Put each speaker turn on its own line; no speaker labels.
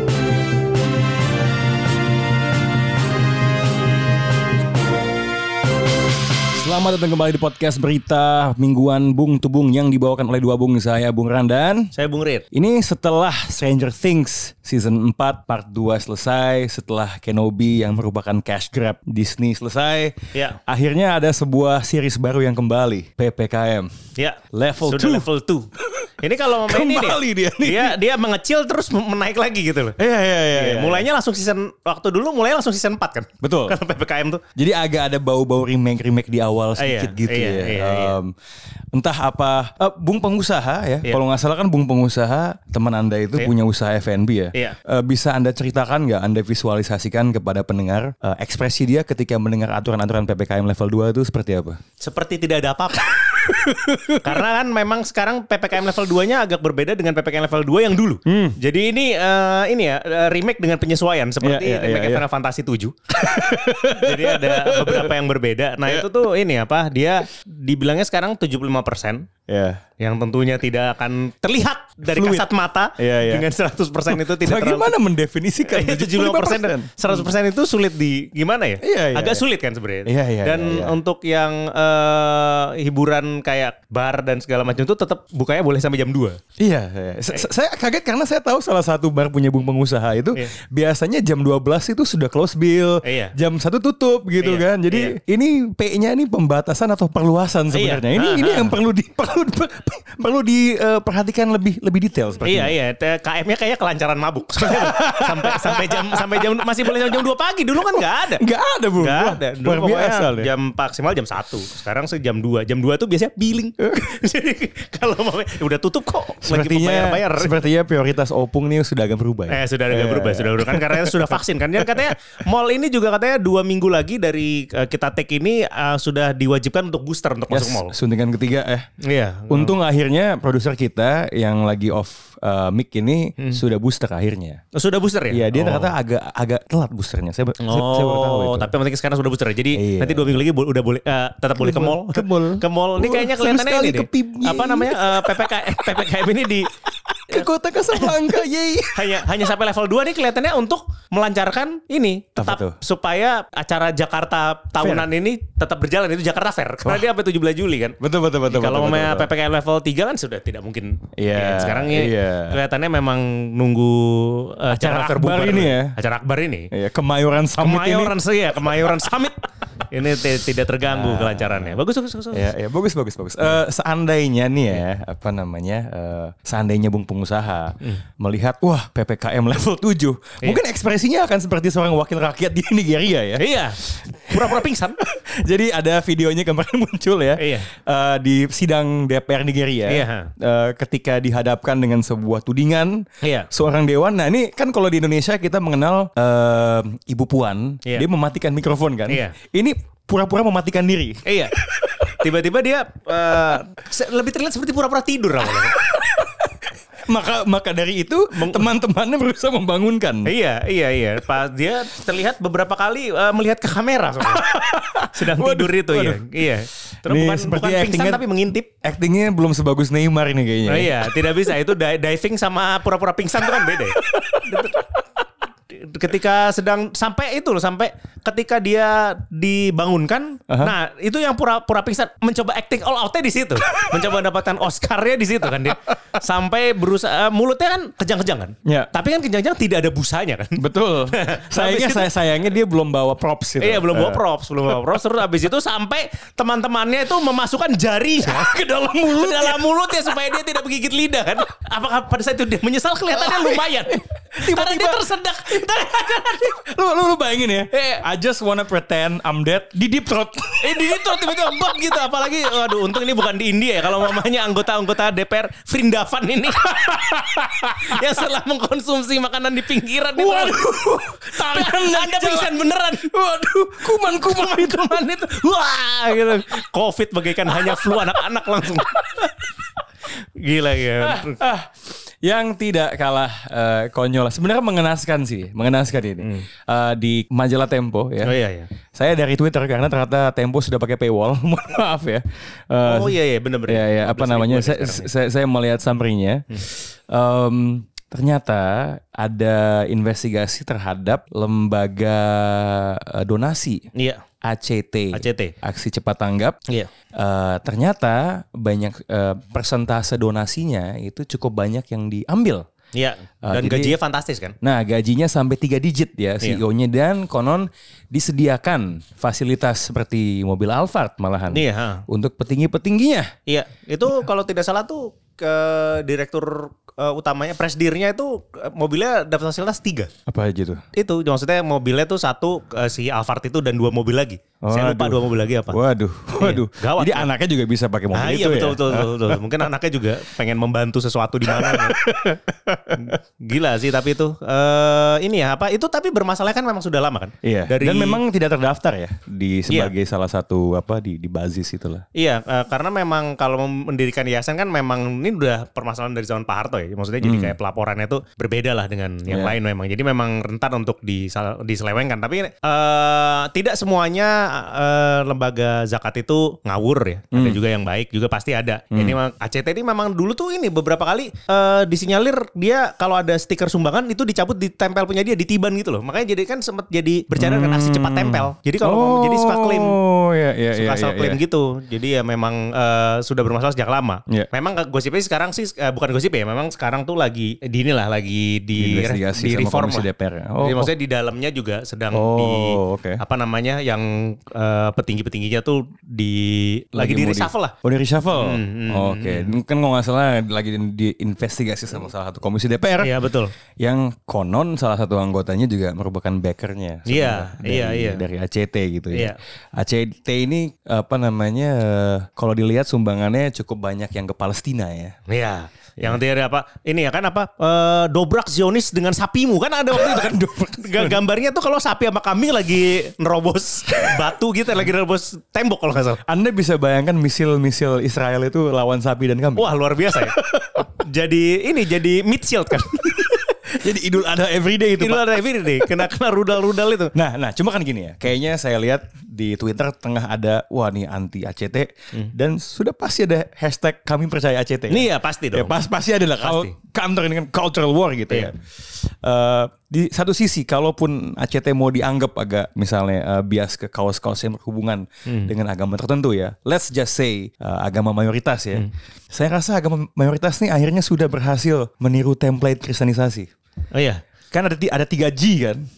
Selamat datang kembali di podcast berita mingguan Bung Tubung yang dibawakan oleh dua Bung saya Bung Randan.
Saya Bung Rit.
Ini setelah Stranger Things season 4 part 2 selesai, setelah Kenobi yang merupakan cash grab Disney selesai,
Ya.
akhirnya ada sebuah series baru yang kembali, PPKM.
Ya.
Level
Sudah
2.
level 2. Ini kalau main ini
Kembali dia nih.
Dia dia mengecil terus menaik lagi gitu loh.
Iya iya iya.
Iya,
iya.
mulainya langsung season waktu dulu mulainya langsung season 4 kan.
Betul.
Kalau PPKM tuh.
Jadi agak ada bau-bau remake-remake di awal sedikit
Iya,
gitu
iya,
ya.
iya, iya.
Entah apa, eh, Bung pengusaha ya.
Iya.
Kalau nggak salah kan Bung pengusaha teman anda itu
Iya.
punya usaha F&B ya.
Iya.
Eh, bisa anda ceritakan nggak, anda visualisasikan kepada pendengar eh, ekspresi dia ketika mendengar aturan-aturan ppkm level 2 itu seperti apa?
Seperti tidak ada apa-apa. Karena kan memang sekarang PPKM level 2-nya agak berbeda dengan PPKM level 2 yang dulu. Jadi ini eh, ini ya eh, remake dengan penyesuaian seperti
Iya, iya,
remake
iya, iya.
Final Fantasy 7. Jadi ada beberapa yang berbeda. Nah, itu tuh ini apa? Dia dibilangnya sekarang 75%
Ya.
yang tentunya tidak akan terlihat dari
Fluid.
kasat mata
Iya, iya.
dengan 100% itu tidak
Bagaimana mendefinisikan
Iya, 75% dan 100% itu sulit di gimana ya?
Iya, iya,
Agak
iya.
sulit kan sebenarnya.
Iya, iya,
Dan
iya, iya.
untuk yang eh, hiburan kayak bar dan segala macam itu tetap bukanya boleh sampai jam 2.
Iya, iya. Sa- sa- saya kaget karena saya tahu salah satu bar punya bung pengusaha itu
Iya.
biasanya jam 12 itu sudah close bill,
Iya.
jam satu tutup gitu
Iya,
kan. Jadi ini P-nya ini pembatasan atau perluasan sebenarnya. Ini
Ah,
ini
ah.
yang perlu di perlu perlu diperhatikan lebih lebih detail seperti
Iya
ini.
iya, KM-nya kayak kelancaran mabuk. sampai sampai jam sampai jam masih boleh jam 2 pagi. Dulu kan nggak ada.
Enggak ada, Bung.
Nggak ada. Dulu
biasa.
Jam maksimal jam 1. Sekarang sih jam 2. Jam 2 tuh biasanya billing. Jadi kalau mau udah tutup kok lagi
Sepertinya
bayar-bayar.
sepertinya prioritas Opung nih sudah agak berubah ya.
Eh sudah agak berubah, sudah berubah kan karena sudah vaksin kan. Dan katanya mall ini juga katanya dua minggu lagi dari eh, kita take ini eh, sudah diwajibkan untuk booster untuk
Yes,
masuk mall.
suntikan ketiga eh.
Iya.
Untung akhirnya produser kita yang lagi off uh, mic ini sudah booster akhirnya.
Oh, Sudah booster ya?
Iya dia
Oh.
ternyata agak agak telat boosternya. Saya, ber- saya, saya baru tahu
Oh,
itu.
tapi penting sekarang sudah booster ya. Jadi
Iya.
nanti dua minggu lagi bo- udah boleh eh, tetap boleh ke mall.
Ke mall.
Ke mall. Ini kayaknya kelihatannya ini deh. Apa namanya? eh, PPK PPKM ini di
ke kota Casablanca, yeay.
hanya hanya sampai level 2 nih kelihatannya untuk melancarkan ini
Apa
tetap
tuh?
supaya acara Jakarta tahunan ini tetap berjalan itu Jakarta Fair karena dia sampai 17 Juli kan.
Betul betul betul.
Kalau
betul, betul, betul.
PPKM level 3 kan sudah tidak mungkin.
Iya,
Ya, sekarang ini
iya.
kelihatannya memang nunggu uh,
Acara
Fair
akbar ini ya.
Acara akbar ini.
Iya, Kemayoran Summit
Kemayoran
ini.
sih ya, Kemayoran Summit. Ini ti- tidak terganggu kelancarannya. Bagus bagus bagus. bagus.
Ya, ya bagus bagus bagus. Eh, seandainya nih ya, apa namanya? eh, seandainya Bung pengusaha melihat wah PPKM level 7, mungkin ekspresinya akan seperti seorang wakil rakyat di Nigeria ya.
Iya. Pura-pura pingsan.
Jadi ada videonya kemarin muncul ya
Iya.
eh, di sidang DPR Nigeria
Iya.
Eh, ketika dihadapkan dengan sebuah tudingan
Iya.
seorang dewan. Nah ini kan kalau di Indonesia kita mengenal eh, Ibu Puan,
Iya.
dia mematikan mikrofon kan.
Iya.
Ini pura-pura mematikan diri.
Iya. Tiba-tiba dia se- lebih terlihat seperti pura-pura tidur awalnya.
Maka maka dari itu teman-temannya berusaha membangunkan.
Iya, iya, iya. Pas dia terlihat beberapa kali eh, melihat ke kamera. Sedang
Waduh,
tidur itu
waduh.
ya. Iya. Terus bukan,
seperti
bukan pingsan tapi mengintip.
Actingnya belum sebagus Neymar ini kayaknya.
Oh, iya, tidak bisa. Itu di- diving sama pura-pura pingsan itu kan beda. ya. Ketika sedang sampai itu loh, sampai ketika dia dibangunkan,
Aha.
nah itu yang pura-pura pingsan mencoba acting all outnya di situ, mencoba mendapatkan Oscarnya di situ kan dia, sampai berusaha mulutnya kan kejang-kejang kan,
Ya.
tapi kan kejang-kejang tidak ada busanya kan.
Betul. sayangnya
itu-
saya sayangnya dia belum bawa props gitu.
Iya belum bawa
Eh,
props, belum bawa props. Terus abis itu sampai teman-temannya itu memasukkan jarinya ke dalam mulut, ke dalam mulutnya supaya dia tidak menggigit lidah kan. Apakah pada saat itu dia menyesal kelihatannya lumayan. Karena dia tersedak.
lu, lu, lu bayangin ya.
Iya.
I just wanna pretend I'm dead. Di deep throat.
Eh di itu tiba-tiba bab gitu. Apalagi waduh untung ini bukan di India ya. Kalau mamanya anggota-anggota DPR Vrindavan ini. Yang setelah mengkonsumsi makanan di pinggiran itu.
Waduh, tangan
Anda pingsan beneran.
Waduh, kuman-kuman itu.
teman itu. Wah gitu. Covid bagaikan hanya flu anak-anak langsung. Gila ya
Ah, yang tidak kalah eh, konyol. Sebenarnya mengenaskan sih, mengenaskan ini. Eh, di majalah Tempo ya.
Oh iya iya.
Saya dari Twitter karena ternyata Tempo sudah pakai paywall. Mohon maaf ya. Eh,
Oh iya iya bener-bener.
ya, ya, apa
15
namanya? Saya,
ya.
saya, saya melihat summary-nya. Em, ternyata ada investigasi terhadap lembaga donasi
Iya.
ACT.
ACT.
Aksi cepat tanggap.
Iya.
Eh, ternyata banyak eh, persentase donasinya itu cukup banyak yang diambil.
Iya.
Ah,
Dan
jadi-
gajinya fantastis kan?
Nah, gajinya sampai tiga digit ya
Iya.
CEO-nya dan konon disediakan fasilitas seperti mobil Alphard malahan
Iya. ha.
untuk petinggi-petingginya.
Iya. Itu kalau tidak salah tuh ke direktur eh, utamanya presdirnya itu eh, mobilnya dapat fasilitas tiga.
Apa aja tuh?
Itu maksudnya mobilnya tuh satu eh, si Alphard itu dan dua mobil lagi. Saya lupa
Waduh.
dua mobil lagi apa.
Waduh, waduh.
Gawat,
Jadi
kan?
anaknya juga bisa pakai mobil
Ah
itu
iya betul,
ya.
betul betul betul. Mungkin anaknya juga pengen membantu sesuatu di mana. ya. Gila sih tapi itu eh ini ya apa itu tapi bermasalah kan memang sudah lama kan?
Iya.
Dari
Dan memang tidak terdaftar ya di sebagai salah satu apa di di basis itulah.
Iya, eh, karena memang kalau mendirikan yayasan kan memang ini udah permasalahan dari zaman Pak Harto ya. Maksudnya jadi kayak pelaporannya tuh berbeda lah dengan yang
Iya.
lain memang. Jadi memang rentan untuk disal- diselewengkan. Tapi eh, tidak semuanya eh, lembaga zakat itu ngawur ya. Ada juga yang baik, juga pasti ada. Ini memang ACT ini memang dulu tuh ini beberapa kali eh, disinyalir dia kalau ada stiker sumbangan itu dicabut ditempel punya dia di tiban gitu loh. Makanya jadi kan sempat jadi bercanda dengan aksi cepat tempel. Jadi kalau mau jadi suka klaim
Oh, iya iya
suka asal
iya,
klaim
iya.
gitu. Jadi ya memang eh, sudah bermasalah sejak lama.
Iya.
Memang gosipnya sekarang sih eh, bukan gosip ya, memang sekarang tuh lagi di inilah lagi di di reform
Komisi
lah.
DPR ya.
Jadi
Oh,
maksudnya di dalamnya juga sedang
Oh,
di
oke.
apa namanya yang eh, petinggi-petingginya tuh di lagi, di
mau
reshuffle lah.
Oh di reshuffle.
Hmm, hmm,
Oke, kan kalau nggak salah lagi diinvestigasi sama salah satu komisi DPR
Iya betul.
yang konon salah satu anggotanya juga merupakan backernya.
Iya, iya,
dari,
iya.
Dari ACT gitu ya. ACT ini apa namanya? eh, Kalau dilihat sumbangannya cukup banyak yang ke Palestina ya.
Iya. Yang ada apa? Ini ya kan apa? eh, dobrak Zionis dengan sapimu kan ada waktu itu kan. Ga- Gambarnya tuh kalau sapi sama kambing lagi nerobos batu gitu, lagi nerobos tembok kalau nggak salah.
Anda bisa bayangkan misil-misil Israel itu lawan sapi dan kambing.
Wah luar biasa ya. jadi ini jadi mid shield kan.
Jadi idul ada everyday itu. Pak.
ada everyday kena kena rudal-rudal itu.
Nah, nah, cuma kan gini ya. Kayaknya saya lihat di Twitter tengah ada wah nih anti ACT dan sudah pasti ada hashtag kami percaya ACT.
Nih ya pasti
Ya
dong.
pas pasti ada lah kalau counter ini kan cultural war gitu
Iya.
ya. Eh, di satu sisi kalaupun ACT mau dianggap agak misalnya eh, bias ke kaos-kaos yang berhubungan
Hmm.
dengan agama tertentu ya. Let's just say eh, agama mayoritas ya.
Hmm.
Saya rasa agama mayoritas nih akhirnya sudah berhasil meniru template kristenisasi.
Oh iya.
Kan ada ti- ada 3 G kan.